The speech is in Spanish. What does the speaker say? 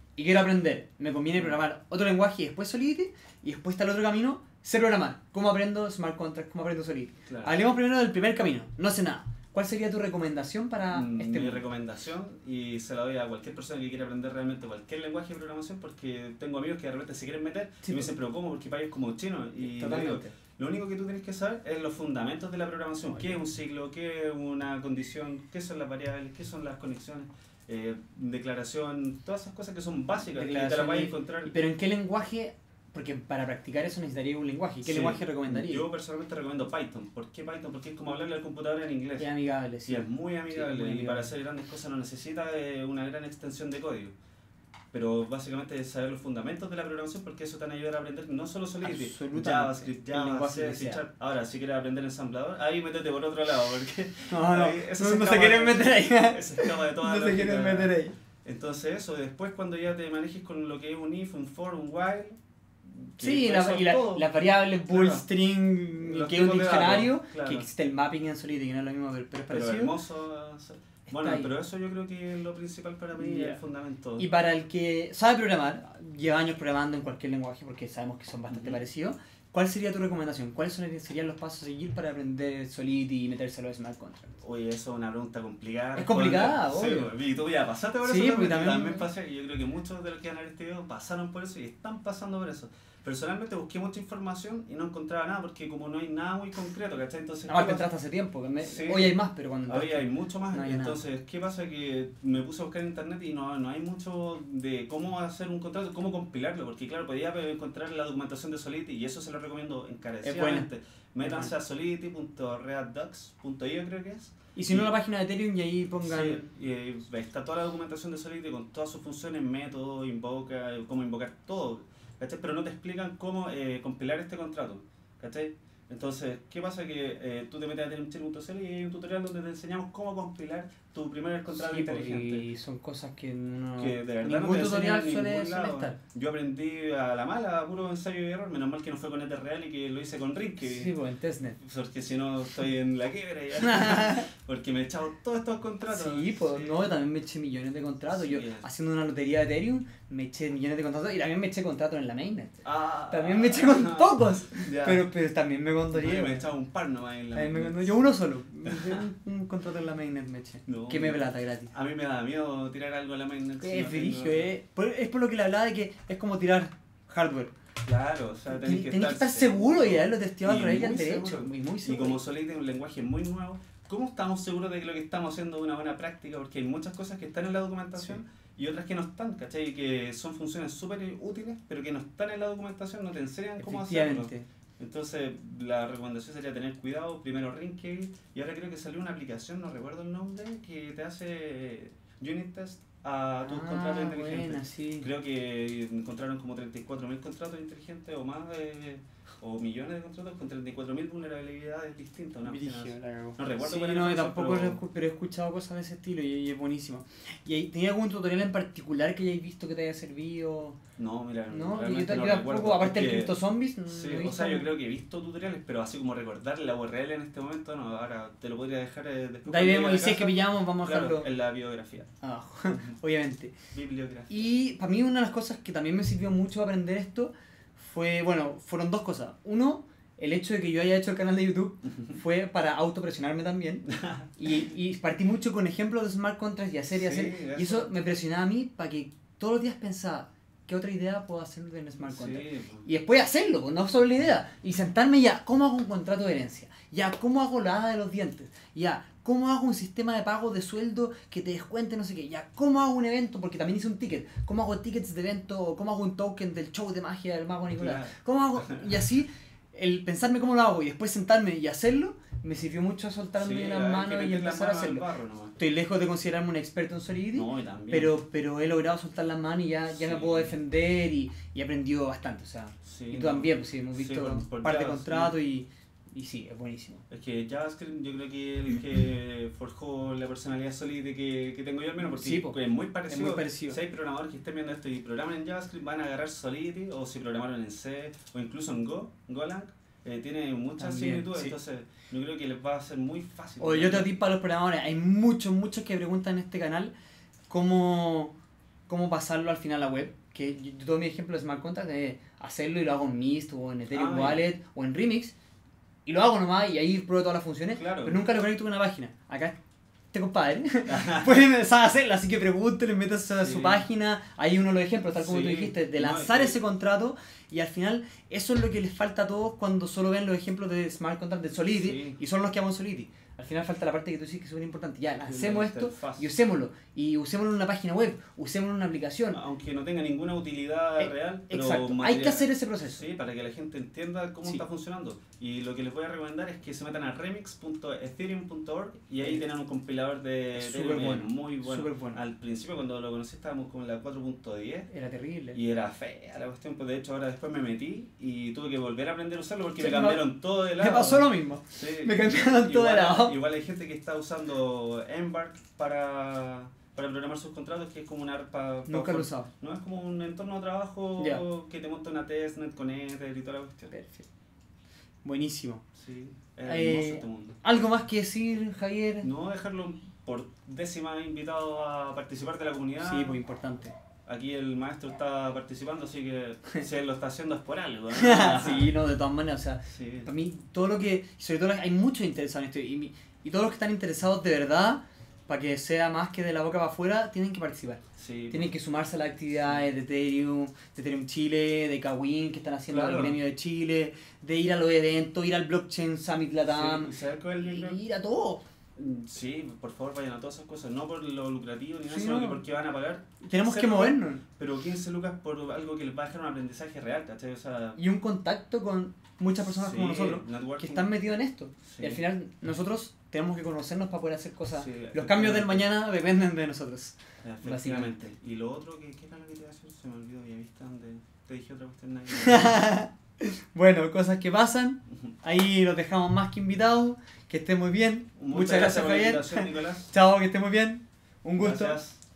y quiero aprender. Me conviene programar otro lenguaje y después Solidity. Y después está el otro camino, sé programar. ¿Cómo aprendo Smart Contracts? ¿Cómo aprendo Solidity? Claro. Hablemos primero del primer camino. No sé nada. ¿Cuál sería tu recomendación para Mm, este mi recomendación y se la doy a cualquier persona que quiera aprender realmente cualquier lenguaje de programación porque tengo amigos que de repente se quieren meter Sí, y me pues. dicen pero ¿cómo? porque ellos como chino y le digo, Totalmente. lo único que tú tienes que saber es los fundamentos de la programación qué es un ciclo, qué es una condición qué son las variables, qué son las conexiones eh, declaración, todas esas cosas que son básicas y te las vas a encontrar Pero ¿en qué lenguaje? Porque para practicar eso necesitaría un lenguaje. ¿Qué Sí. lenguaje recomendarías? yo personalmente recomiendo Python ¿por qué Python? porque es como hablarle al computador en inglés Es amigable, sí. Sí, es muy amigable Sí, muy y para hacer grandes cosas no necesita de una gran extensión de código. Pero básicamente es saber los fundamentos de la programación porque eso te va a ayudar a aprender no solo Solidity. JavaScript, Java, C, C. Sharp. Ahora, si quieres aprender ensamblador, ahí métete por otro lado porque No, no, eso no, se no se quieren de- meter ahí. escapa de toda No se quieren meter ahí. Entonces eso, después cuando ya te manejes con lo que es un if, un for, un while, Sí, la, y la- variables bool, Claro. string, Los que es un diccionario, datos, claro. que existe el mapping en Solidity, que no es lo mismo, pero, pero es pero parecido. hermoso. Bueno, ahí. pero eso yo creo que es lo principal para mí, Ya. el fundamento. Y para el que sabe programar, lleva años programando en cualquier lenguaje, porque sabemos que son bastante parecidos, ¿cuál sería tu recomendación? ¿Cuáles serían los pasos a seguir para aprender Solidity y meterse a los smart contracts? Oye, eso es una pregunta complicada. Es complicada, obvio. Sí, y tú ya pasaste por Sí, eso porque también. también- pasé, y yo creo que muchos de los que ver este video pasaron por eso y están pasando por eso. Personalmente busqué mucha información y no encontraba nada porque como no hay nada muy concreto, ¿cachai? Entonces, Aparte entraste hace tiempo, que me- Sí. hoy hay más, pero cuando Hoy hay mucho más, No hay nada. entonces, ¿qué pasa? Que me puse a buscar en internet y no, no hay mucho de cómo hacer un contrato, cómo compilarlo, porque claro, podía encontrar la documentación de Solidity y eso se lo recomiendo encarecidamente. Métanse a solidity.reactdocs.io creo que es. Y si no, la página de Ethereum y ahí pongan... Sí, y está toda la documentación de Solidity con todas sus funciones, métodos, invoca, cómo invocar todo, ¿cachai? Pero no te explican cómo eh, compilar este contrato, ¿cachai? Entonces, ¿qué pasa? Que eh, tú te metes a ethereumchill.cl y hay un tutorial donde te enseñamos cómo compilar tu primer contrato Sí, pues, inteligente. y son cosas que no... Que de verdad ningún no te tutorial suele, suele estar. Yo aprendí a la mala, a puro ensayo y error, menos mal que no fue con Etherreal y que lo hice con Rick, que- Sí, pues en testnet. porque si no estoy en la quiebra ya. porque me he echado todos estos contratos. Sí, pues no, también me eché millones de contratos. Yo haciendo una lotería de Ethereum me eché millones de contratos y también me eché contratos en la mainnet. Ah, También me eché con pocos, Ya. pero, pero también me Yo contaría. me he echado un par nomás en la mainnet. yo uno solo. un, un contrato en la mainnet me eché. No. Que me plata gratis. A mí me da miedo tirar algo a la si Es frigio, eh. Por- Es por lo que le hablaba de que es como tirar hardware. Claro, o sea, tenés Tenés que, que estar seguro y haberlo testeado al revés muy derecho. seguro. Y muy Y como Solid es un lenguaje muy nuevo, ¿cómo estamos seguros de que lo que estamos haciendo es una buena práctica? Porque hay muchas cosas que están en la documentación y otras que no están, ¿cachai? Y que son funciones súper útiles, pero que no están en la documentación, no te enseñan cómo hacerlo. Entonces, la recomendación sería tener cuidado, primero Rinkey, y ahora creo que salió una aplicación, no recuerdo el nombre, que te hace unit test a tus contratos Ah, inteligentes. buena, sí. Creo que encontraron como 34.000 contratos inteligentes o más, eh, o millones de contratos con 34.000 vulnerabilidades distintas. Una. No recuerdo Sí, cuál no, tampoco pero- pero he escuchado cosas de ese estilo y, y es buenísimo. ¿Y ahí, tenía algún tutorial en particular que hayáis visto que te haya servido? No, mira, No, yo, realmente yo no tampoco, recuerdo, aparte del Crypto Zombies, no Sí, o sea, yo creo que he visto tutoriales, pero así como recordar la URL en este momento, no, ahora te lo podría dejar eh, después. De ahí vemos, a y si es que pillamos, vamos a Claro, dejarlo en la biografía. abajo, obviamente. Bibliografía. Y para mí una de las cosas que también me sirvió mucho aprender esto fue, bueno, fueron dos cosas. Uno, el hecho de que yo haya hecho el canal de YouTube fue para autopresionarme también. Y, y partí mucho con ejemplos de smart contracts y hacer y Sí, hacer. Y eso. me presionaba a mí para que todos los días pensaba, ¿qué otra idea puedo hacer de un smart contract? Sí, pues. Y después hacerlo, pues, no solo la idea. Y sentarme ya, ¿cómo hago un contrato de herencia? Ya, ¿cómo hago la hada de los dientes? Ya, ¿cómo hago un sistema de pago de sueldo que te descuente no sé qué? Ya, ¿cómo hago un evento? Porque también hice un ticket. ¿Cómo hago tickets de evento? ¿O ¿Cómo hago un token del show de magia del mago Nicolás? ¿Cómo hago? Y así, el pensarme cómo lo hago y después sentarme y hacerlo, me sirvió mucho a soltarme Sí, las manos y empezar a manos al hacerlo. barro. Estoy lejos de considerarme un experto en Solidity. No. Pero, pero he logrado soltar las manos y ya, ya me Sí. puedo defender y, y he aprendido bastante. O sea, Sí, y tú también, pues sí, hemos visto por- un por par de Java, contratos y Y sí, es buenísimo. Es que JavaScript yo creo que el que forjó la personalidad Solidity que, que tengo yo al menos, porque Sí, po. es muy parecido. Es muy parecido. Si hay programadores que estén viendo esto y programan en JavaScript, van a agarrar Solidity, o si programaron en C, o incluso en Go, Golang, eh, tiene muchas También, similitudes, sí. entonces yo creo que les va a ser muy fácil. O yo otro tip para los programadores. Hay muchos, muchos que preguntan en este canal cómo, cómo pasarlo al final a la web. Que yo, todo mi ejemplo de Smart Contract de hacerlo y lo hago en Mist o en Ethereum Ah. Wallet o en Remix. Y lo hago nomás y ahí pruebo todas las funciones. Claro. Pero nunca lo conecto con una página. Acá este compadre puede sabe hacerlo, así que pregúntele, métase a su página, ahí uno los ejemplos, tal como tú Sí. dijiste, de lanzar ese contrato y al final eso es lo que les falta a todos cuando solo ven los ejemplos de Smart Contract de Solidity Sí. y son los que aman Solidity. Al final falta la parte que tú dices que es súper importante. Ya, lancemos la esto interfaz. y usémoslo. Y usémoslo en una página web, usémoslo en una aplicación. Aunque no tenga ninguna utilidad Eh, real, pero Exacto, hay que hacer ese proceso. Sí, para que la gente entienda cómo Sí. está funcionando. Y lo que les voy a recomendar es que se metan a remix.ethereum.org y ahí tienen un compilador de súper bueno, muy bueno. Al principio cuando lo conocí estábamos con la 4.10 Era terrible. y era fea la cuestión, pues de hecho ahora después me metí y tuve que volver a aprender a usarlo porque Sí, me cambiaron todo de Me lado. pasó lo mismo. Sí. Me cambiaron todo de Igual- Igual hay gente que está usando Embark para, para programar sus contratos, que es como una arpa... Nunca lo he usado. No es como un entorno de trabajo que te monta una testnet con Ether y toda la cuestión. Perfecto. Buenísimo. Sí, es Eh, hermoso este mundo. ¿Algo más que decir, Javier? No dejarlo por décima invitado a participar de la comunidad. Sí, muy importante. Aquí el maestro está participando, así que si él lo está haciendo es por algo. ¿no? sí, no, de todas maneras, o sea, Sí. para mí todo lo que, sobre todo hay muchos interesados en esto y, mi- y todos los que están interesados de verdad, para que sea más que de la boca para afuera, tienen que participar. Sí, Tienen que sumarse a las actividades de Ethereum, de Ethereum Chile, de Kawin que están haciendo Claro. el gremio de Chile, de ir a los eventos, ir al Blockchain Summit Latam, Sí, ir a todo. Sí, por favor vayan a todas esas cosas, no por lo lucrativo ni nada, Sí, sino no. que porque van a pagar. Tenemos 15 que lucas, movernos. Pero 15 lucas por algo que les va a dejar un aprendizaje real, ¿cachai? O sea, Y un contacto con muchas personas sí, como nosotros networking. que están metidos en esto. Sí. Y al final nosotros tenemos que conocernos para poder hacer cosas. Los cambios del mañana dependen de nosotros. Efectivamente. Y lo otro, que ¿qué era lo que te iba a decir? Se me olvidó, ya viste donde te dije otra cuestión. Bueno, cosas que pasan. Ahí los dejamos más que invitados. Que estén muy bien. Muchas, gracias, por la Javier. Chao, que estén muy bien. Un gusto. Gracias.